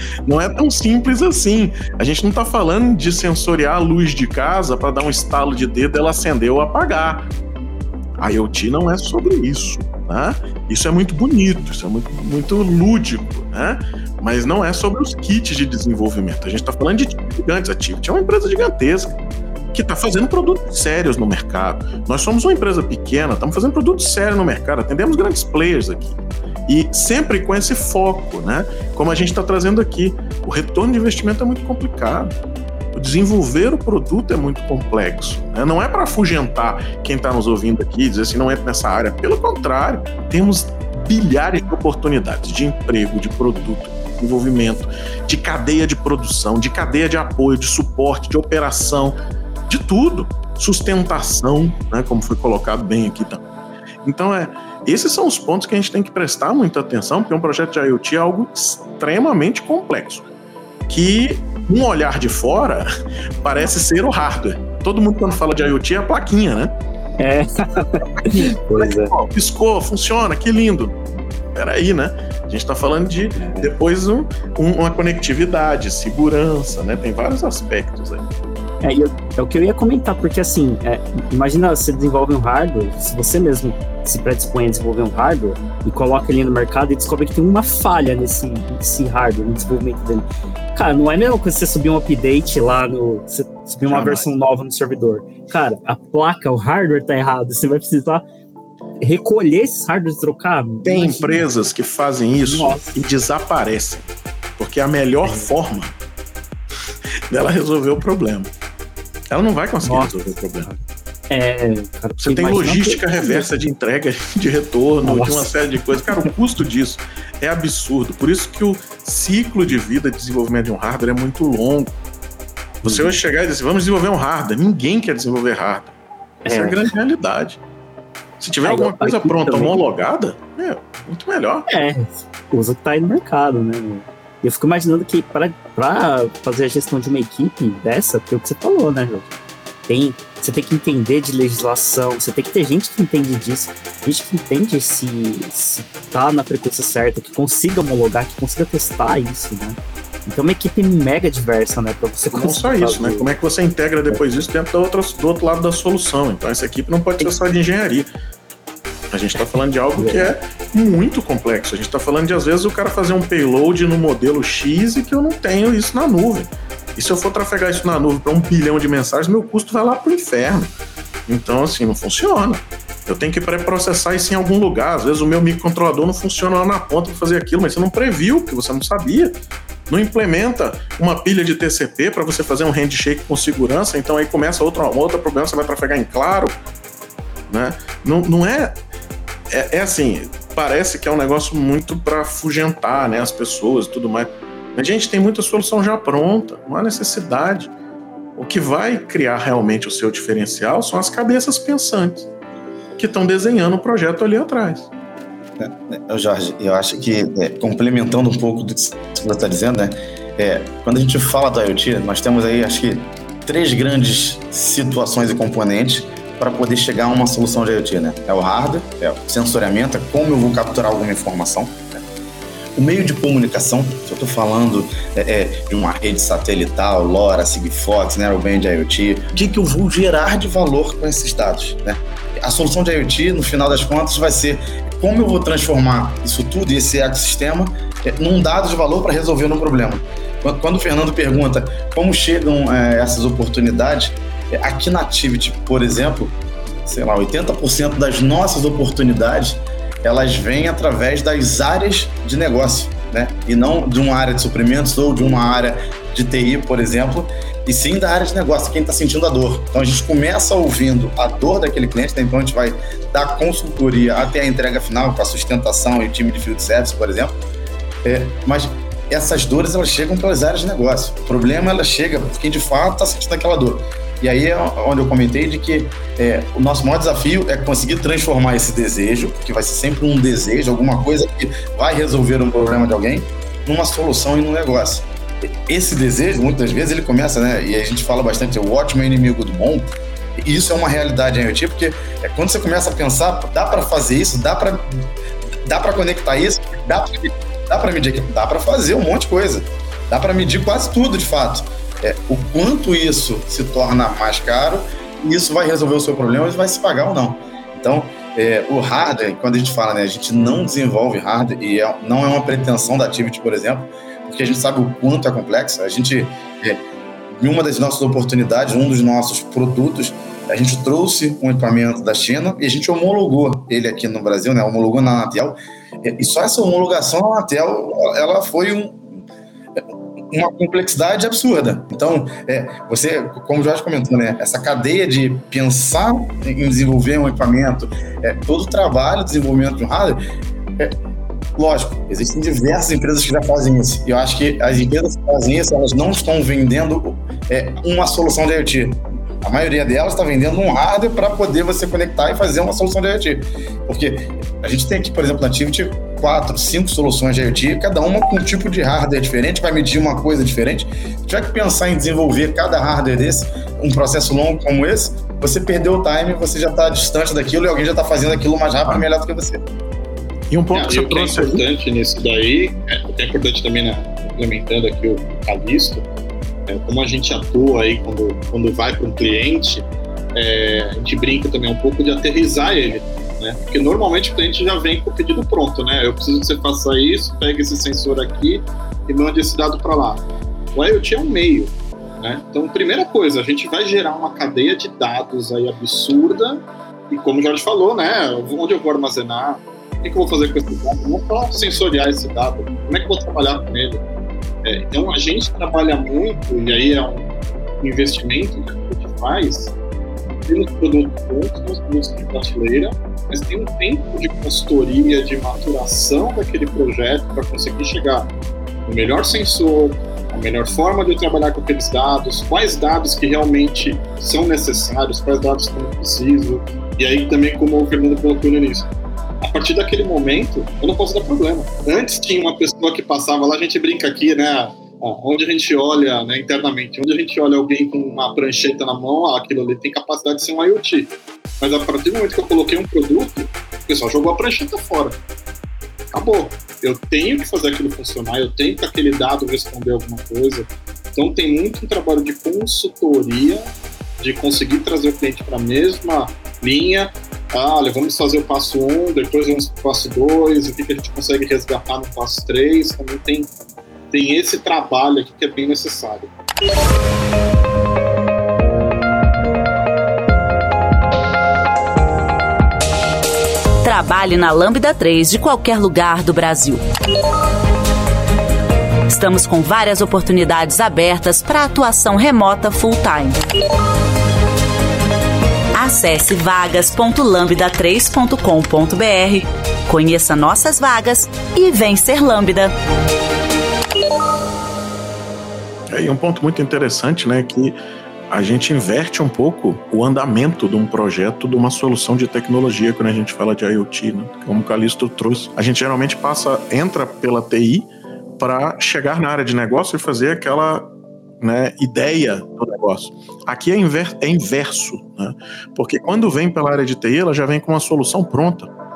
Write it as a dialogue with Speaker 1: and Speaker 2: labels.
Speaker 1: Não é tão simples assim. A gente não está falando de sensoriar a luz de casa para dar um estalo de dedo, ela acender ou apagar. A IoT não é sobre isso. Né? Isso é muito bonito, isso é muito, muito lúdico, né? mas não é sobre os kits de desenvolvimento. A gente está falando de gigantes. A Tivit é uma empresa gigantesca que está fazendo produtos sérios no mercado. Nós somos uma empresa pequena, estamos fazendo produtos sérios no mercado, atendemos grandes players aqui. E sempre com esse foco, né? Como a gente está trazendo aqui, o retorno de investimento é muito complicado. O desenvolver o produto é muito complexo. Né? Não é para afugentar quem está nos ouvindo aqui dizer assim, não entra nessa área. Pelo contrário, temos bilhares de oportunidades de emprego, de produto, de desenvolvimento, de cadeia de produção, de cadeia de apoio, de suporte, de operação, de tudo. Sustentação, né? como foi colocado bem aqui também. Então, é, esses são os pontos que a gente tem que prestar muita atenção, porque um projeto de IoT é algo extremamente complexo, que um olhar de fora parece ser o hardware. Todo mundo quando fala de IoT é a plaquinha, né?
Speaker 2: É. pois é.
Speaker 1: piscou, funciona, que lindo. Peraí, né? A gente está falando de depois um, um, uma conectividade, segurança, né? Tem vários aspectos aí.
Speaker 2: É, eu, é o que eu ia comentar, porque assim, é, imagina você desenvolve um hardware, se você mesmo se predispõe a desenvolver um hardware e coloca ele no mercado e descobre que tem uma falha nesse, nesse hardware, no desenvolvimento dele. Cara, não é a mesma coisa você subir um update lá no. Você subir uma Jamais. versão nova no servidor. Cara, a placa, o hardware tá errado. Você vai precisar recolher esses hardwares e trocar.
Speaker 1: Tem Imagina. empresas que fazem isso Nossa. e desaparecem. Porque é a melhor é. forma dela resolver o problema. Ela não vai conseguir Nossa. resolver o problema.
Speaker 2: É,
Speaker 1: cara, você tem logística reversa de entrega, de retorno, Nossa. de uma série de coisas. Cara, o custo disso é absurdo. Por isso que o ciclo de vida de desenvolvimento de um hardware é muito longo. Você uhum. vai chegar e dizer, vamos desenvolver um hardware. Ninguém quer desenvolver hardware. Essa é, é a grande realidade. Se tiver alguma coisa pronta, também. homologada, é muito melhor.
Speaker 2: É, usa o que tá aí no mercado, né? Eu fico imaginando que para fazer a gestão de uma equipe dessa, que é o que você falou, né, João? Tem, você tem que entender de legislação, você tem que ter gente que entende disso, gente que entende se, se tá na frequência certa, que consiga homologar, que consiga testar isso, né? Então, uma equipe mega diversa, né? Pra você
Speaker 1: Não só isso, né? Como é que você integra depois isso dentro do outro, do outro lado da solução? Então, essa equipe não pode ser só de engenharia. A gente está falando de algo que é muito complexo. A gente está falando de, às vezes, o cara fazer um payload no modelo X e que eu não tenho isso na nuvem. E se eu for trafegar isso na nuvem para um bilhão de mensagens, meu custo vai lá para o inferno. Então, assim, não funciona. Eu tenho que pré-processar isso em algum lugar. Às vezes o meu microcontrolador não funciona lá na ponta para fazer aquilo, mas você não previu, porque você não sabia não implementa uma pilha de TCP para você fazer um handshake com segurança, então aí começa outro, outro problema, você vai trafegar em claro. Né? Não, não é, é. É assim, parece que é um negócio muito para afugentar né, as pessoas e tudo mais. Mas, gente, tem muita solução já pronta, não há necessidade. O que vai criar realmente o seu diferencial são as cabeças pensantes que estão desenhando o projeto ali atrás.
Speaker 3: É, Jorge, eu acho que, é, complementando um pouco do que você está dizendo, né? É, quando a gente fala do IoT, nós temos aí, acho que, três grandes situações e componentes para poder chegar a uma solução de IoT, né? É o hardware, é o sensoriamento, é como eu vou capturar alguma informação. Né? O meio de comunicação, se eu estou falando é, é, de uma rede satelital, LoRa, Sigfox, né, o band IoT, o que, que eu vou gerar de valor com esses dados, né? A solução de IoT, no final das contas, vai ser como eu vou transformar isso tudo e esse ecossistema é, num dado de valor para resolver um problema. Quando o Fernando pergunta como chegam é, essas oportunidades, aqui na Activity, por exemplo, sei lá, 80% das nossas oportunidades elas vêm através das áreas de negócio, né? E não de uma área de suprimentos ou de uma área de TI, por exemplo, e sim da área de negócio, quem está sentindo a dor. Então a gente começa ouvindo a dor daquele cliente, né? então a gente vai dar consultoria até a entrega final para sustentação e time de field service, por exemplo. É, mas essas dores elas chegam pelas áreas de negócio. O problema ela chega por quem de fato está sentindo aquela dor. E aí é onde eu comentei de que é, o nosso maior desafio é conseguir transformar esse desejo, que vai ser sempre um desejo, alguma coisa que vai resolver um problema de alguém, numa solução e num negócio esse desejo, muitas vezes, ele começa, né? E a gente fala bastante, o ótimo é inimigo do bom. E isso é uma realidade em IoT, porque é quando você começa a pensar, dá para fazer isso, dá para dá para conectar isso, dá para dá para medir, dá para fazer um monte de coisa. Dá para medir quase tudo, de fato. É, o quanto isso se torna mais caro, isso vai resolver o seu problema, vai se pagar ou não. Então, é, o hardware, quando a gente fala, né, a gente não desenvolve hardware, e é, não é uma pretensão da Activity, por exemplo, porque a gente sabe o quanto é complexo. A gente, é, em uma das nossas oportunidades, um dos nossos produtos, a gente trouxe um equipamento da China e a gente homologou ele aqui no Brasil, né? Homologou na Anatel. E só essa homologação na Anatel, ela foi um, uma complexidade absurda. Então, é, você, como o Jorge comentou, né, essa cadeia de pensar em desenvolver um equipamento, é, todo o trabalho de desenvolvimento de um hardware, é, Lógico, existem diversas empresas que já fazem isso. E eu acho que as empresas que fazem isso, elas não estão vendendo é, uma solução de IoT. A maioria delas está vendendo um hardware para poder você conectar e fazer uma solução de IoT. Porque a gente tem aqui, por exemplo, na Activity, quatro, cinco soluções de IoT, cada uma com um tipo de hardware diferente, vai medir uma coisa diferente. Se tiver que pensar em desenvolver cada hardware desse, um processo longo como esse, você perdeu o time, você já está distante daquilo e alguém já está fazendo aquilo mais rápido e melhor do que você.
Speaker 4: E um ponto é, que você o que é importante aí... nisso daí, é, o que é importante também, né, implementando aqui o Calisto, é, como a gente atua aí quando, quando vai para um cliente, é, a gente brinca também um pouco de aterrizar ele, né? Porque normalmente o cliente já vem com o pedido pronto, né? Eu preciso que você faça isso, pegue esse sensor aqui e mande esse dado para lá. O IoT é um meio, né? Então, primeira coisa, a gente vai gerar uma cadeia de dados aí absurda e como o Jorge falou, né? Onde eu vou armazenar? O que, eu vou fazer com esse dado? Não só sensoriar esse dado. Como é que eu vou trabalhar com ele? É, então, a gente trabalha muito, e aí é um investimento que a gente faz, temos produtos bons, temos produtos de prateleira, mas tem um tempo de consultoria, de maturação daquele projeto para conseguir chegar no melhor sensor, a melhor forma de trabalhar com aqueles dados, quais dados que realmente são necessários, quais dados que eu não preciso. E aí também, como o Fernando colocou no início, a partir daquele momento, eu não posso dar problema. Antes tinha uma pessoa que passava lá, a gente brinca aqui, né? Onde a gente olha né, internamente, onde a gente olha alguém com uma prancheta na mão, aquilo ali tem capacidade de ser um IoT. Mas a partir do momento que eu coloquei um produto, o pessoal jogou a prancheta fora. Acabou. Eu tenho que fazer aquilo funcionar, eu tenho que aquele dado responder alguma coisa. Então tem muito um trabalho de consultoria, de conseguir trazer o cliente para a mesma linha. Ah, olha, vamos fazer o passo 1, um, depois vamos para o passo 2, o que, que a gente consegue resgatar no passo 3. Também tem, tem esse trabalho aqui que é bem necessário.
Speaker 5: Trabalhe na Lambda 3 de qualquer lugar do Brasil. Estamos com várias oportunidades abertas para atuação remota full-time. Acesse vagas.lambda3.com.br, conheça nossas vagas e vem ser Lambda.
Speaker 1: É, um ponto muito interessante, né, que a gente inverte um pouco o andamento de um projeto, de uma solução de tecnologia quando a gente fala de IoT, né? como o Calixto trouxe. A gente geralmente passa, entra pela TI para chegar na área de negócio e fazer aquela né, ideia do negócio. Aqui é, inver é inverso, né? porque quando vem pela área de TI, ela já vem com uma solução pronta